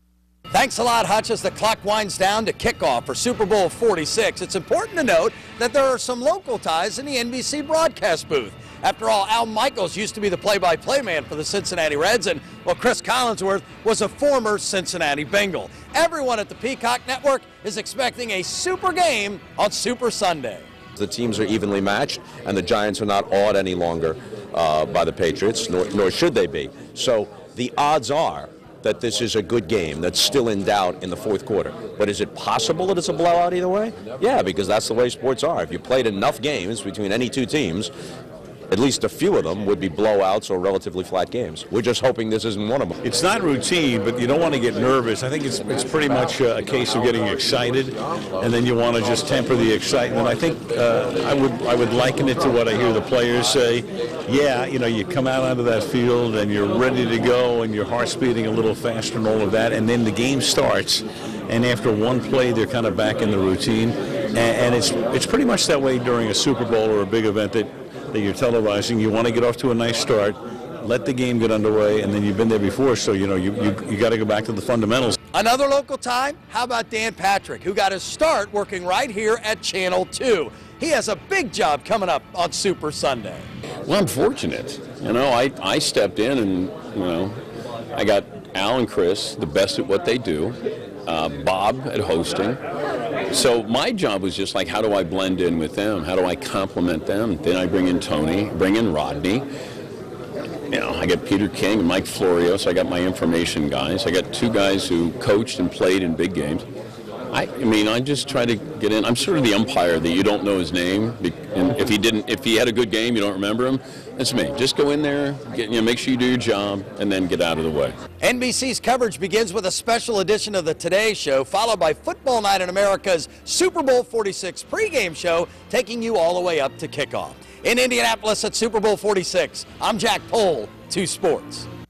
Thanks a lot, Hutch. As the clock winds down to kickoff for Super Bowl 46, it's important to note that there are some local ties in the NBC broadcast booth. After all, Al Michaels used to be the play-by-play man for the Cincinnati Reds, and, well, Cris Collinsworth was a former Cincinnati Bengal. Everyone at the Peacock Network is expecting a super game on Super Sunday. The teams are evenly matched, and the Giants are not awed any longer uh, by the Patriots, nor, nor should they be. So the odds are that this is a good game that's still in doubt in the fourth quarter. But is it possible that it's a blowout either way? Yeah, because that's the way sports are. If you played enough games between any two teams, at least a few of them would be blowouts or relatively flat games. We're just hoping this isn't one of them. It's not routine, but you don't want to get nervous. I think it's it's pretty much a, case of getting excited, and then you want to just temper the excitement. I think uh, I would I would liken it to what I hear the players say. Yeah, you know, you come out onto that field and you're ready to go, and your heart's beating a little faster and all of that, and then the game starts, and after one play, they're kind of back in the routine, and, and it's it's pretty much that way during a Super Bowl or a big event that that you're televising. You want to get off to a nice start, let the game get underway, and then you've been there before, so you know you, you, you got to go back to the fundamentals. Another local time? How about Dan Patrick, who got his start working right here at Channel 2? He has a big job coming up on Super Sunday. Well, I'm fortunate. You know, I, I stepped in and, you know, I got Al and Cris, the best at what they do, uh, Bob at hosting, so my job was just like, how do I blend in with them? How do I complement them? Then I bring in Tony, bring in Rodney. You know, I got Peter King and Mike Florio, so I got my information guys. I got two guys who coached and played in big games. I, I mean, I just try to get in. I'm sort of the umpire that you don't know his name, and if he didn't, if he had a good game, you don't remember him. That's me. Just go in there, get, you know, make sure you do your job, and then get out of the way. NBC's coverage begins with a special edition of the Today Show, followed by Football Night in America's Super Bowl 46 pregame show, taking you all the way up to kickoff. In Indianapolis at Super Bowl 46, I'm Jack Pohl, 2 Sports.